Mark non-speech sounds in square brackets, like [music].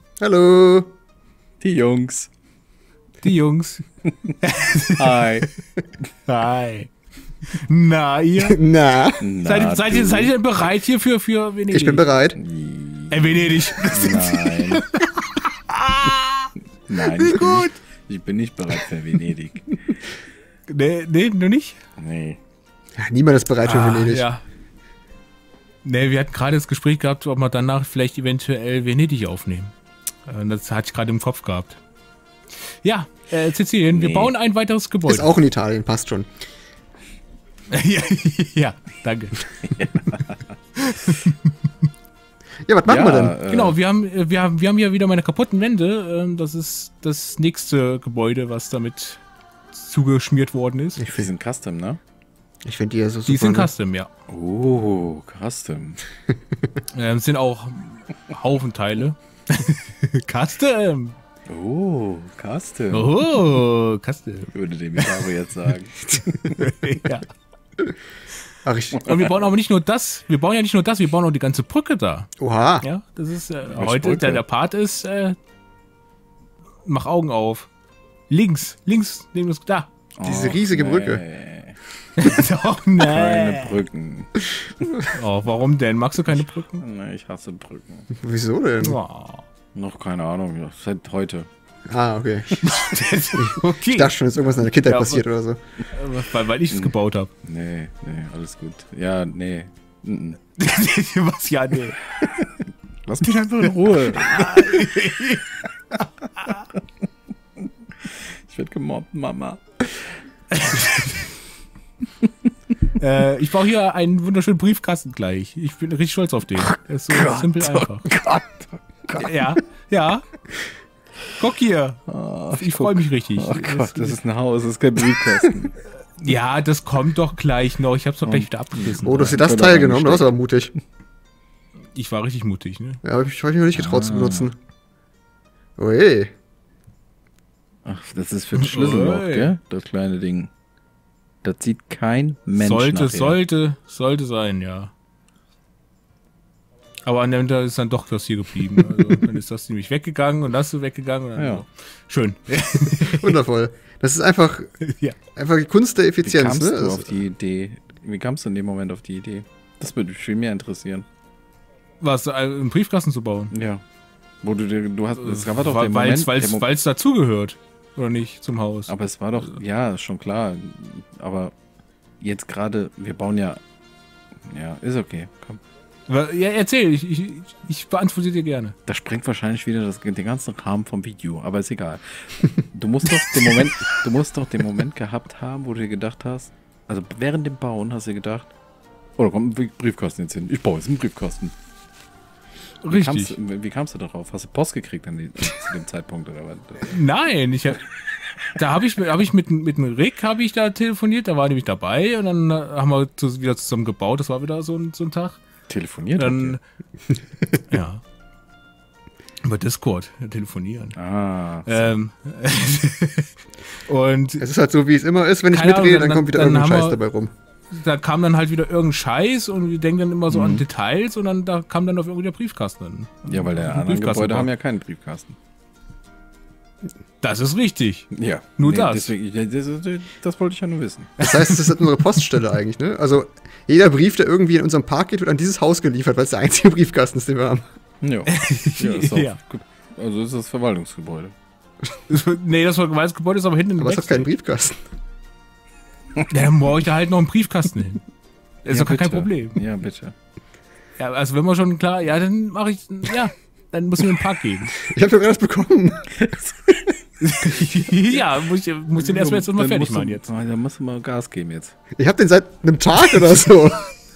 Hallo. Die Jungs. Die Jungs. [laughs] Hi. Hi. Na, ihr? [laughs] Na, seid, seid, ihr, seid ihr denn bereit hier für, für Venedig? ich bin bereit. Äh, Venedig. Nein. [laughs] Nein, ich bin, gut. nicht, ich bin nicht bereit für Venedig. nee, nee, nur nicht? Nee. Ja, niemand ist bereit für Ah, Venedig. ja. Nee, wir hatten gerade das Gespräch gehabt, ob wir danach vielleicht eventuell Venedig aufnehmen. Äh, Das hatte ich gerade im Kopf gehabt. Ja, äh, Sizilien, wir Nee. bauen ein weiteres Gebäude. Ist auch in Italien, passt schon. [laughs] ja, ja, danke. Ja, was machen wir denn? äh, Genau, wir haben, äh, wir haben, wir haben hier wieder meine kaputten Wände. Ähm, Das ist das nächste Gebäude, was damit zugeschmiert worden ist. Die sind Custom, ne? Ich finde die ja so super. Die sind ne? Custom, ja. Oh, Custom. [laughs] Ähm, sind auch Haufenteile. [laughs] Custom. Oh, Custom. Oh, Custom. Würde dem Italo jetzt sagen. [laughs] ja. Ach, ich. Und wir bauen aber nicht nur das, wir bauen ja nicht nur das, wir bauen auch die ganze Brücke da. Oha. Ja, das ist äh, heute, Brücke? der, der Part ist, äh, mach Augen auf. Links, links, neben das, da. Diese riesige Brücke. Nee, [laughs] Doch, keine nee. Brücken. Oh, warum denn? Magst du keine Brücken? Nee, ich hasse Brücken. Wieso denn? Oh. Noch keine Ahnung, ja, seit heute. Ah, okay. [laughs] okay. Ich dachte schon, ist irgendwas in der Kindheit Ja, passiert oder so. Weil, weil ich es gebaut habe. Nee, nee, alles gut. Ja, nee. [laughs] Was ja, nee. Lass mich einfach in Ruhe. ich werde gemobbt, Mama. [laughs] äh, ich baue hier einen wunderschönen Briefkasten gleich. Ich bin richtig stolz auf den. Der ist so simpel einfach. Gott, oh Gott. Ja, ja. Guck hier. ich freue mich richtig. Oh Gott, das ist ein Haus, das ist kein Briefkasten. [laughs] ja, das kommt doch gleich noch. Ich hab's doch gleich wieder abgerissen. Oh, du hast dir das Teil genommen, das aber mutig. Ich war richtig mutig, ne? Ja, ich habe ich mir nicht getraut Ah. zu benutzen. Oh je. Ach, das ist für ein Schlüsselloch, Oi. gell? Das kleine Ding. Das sieht kein Mensch sollte, nachher. sollte, sollte sein, ja. Aber an der Ende ist dann doch das hier geblieben. Also, [laughs] dann ist das nämlich weggegangen und das ist weggegangen. Und dann Ja. so. Schön. [laughs] Wundervoll. Das ist einfach, [laughs] ja. einfach die Kunst der Wie Effizienz, kamst ne? du Das- auf die Idee? Wie kamst du in dem Moment auf die Idee? Das würde mich viel mehr interessieren. Was, äh, einen Briefkasten zu bauen? Ja. Wo du dir, du hast, es war doch der Weil Moment, es der Mo- dazugehört. Oder nicht, zum Haus. aber es war doch, ja, ist schon klar. Aber jetzt gerade, wir bauen ja, ja, ist okay, komm. Ja, erzähl, ich, ich, ich beantworte dir gerne. Da sprengt wahrscheinlich wieder das, den ganzen Rahmen vom Video, aber ist egal. [laughs] Du musst doch den Moment, du musst doch den Moment gehabt haben, wo du dir gedacht hast, also während dem Bauen hast du dir gedacht, oh, da kommt ein Briefkasten jetzt hin. Ich baue jetzt einen Briefkasten. Wie Richtig. kamst, du- wie kamst du darauf? Hast du Post gekriegt an die, [laughs] zu dem Zeitpunkt oder was? Nein, ich hab, da habe ich, hab ich mit, mit dem Rick habe ich da telefoniert, da war nämlich dabei und dann haben wir zu, wieder zusammen gebaut. Das war wieder so ein, so ein Tag. Telefoniert? Dann, [laughs] ja. Über Discord telefonieren. Ah, Ähm, [laughs] und Es ist halt so, wie es immer ist, wenn ich mitrede, dann, dann- kommt wieder irgendein Scheiß dabei rum. Da kam dann halt wieder irgendein Scheiß und wir denken dann immer so Mhm. an Details und dann da kam dann auf irgendwie der Briefkasten. Dann. ja, weil der anderen Gebäude haben ja keinen Briefkasten. Das ist richtig. Ja. Nur das. Deswegen, das, das, das wollte ich ja nur wissen. Das heißt, es ist halt unsere Poststelle eigentlich, ne? Also, jeder Brief, der irgendwie in unserem Park geht, wird an dieses Haus geliefert, weil es der einzige Briefkasten ist, den wir haben. Ja. [laughs] ja, ist auch, Ja. Also ist das Verwaltungsgebäude. [laughs] nee, das Verwaltungsgebäude ist aber hinten im Aber es hat keinen. Briefkasten. Ja, dann brauche ich da halt noch einen Briefkasten hin. Das ist Ja, doch gar kein. Problem. Ja, bitte. Ja, also wenn wir schon klar, ja, dann mache ich, ja, dann müssen wir in den Park gehen. Ich habe doch gerade das bekommen. [laughs] ja, muss ich, muss den erstmal jetzt mal Dann fertig machen jetzt. Ah, Da musst du mal Gas geben jetzt. Ich habe den seit einem Tag oder so.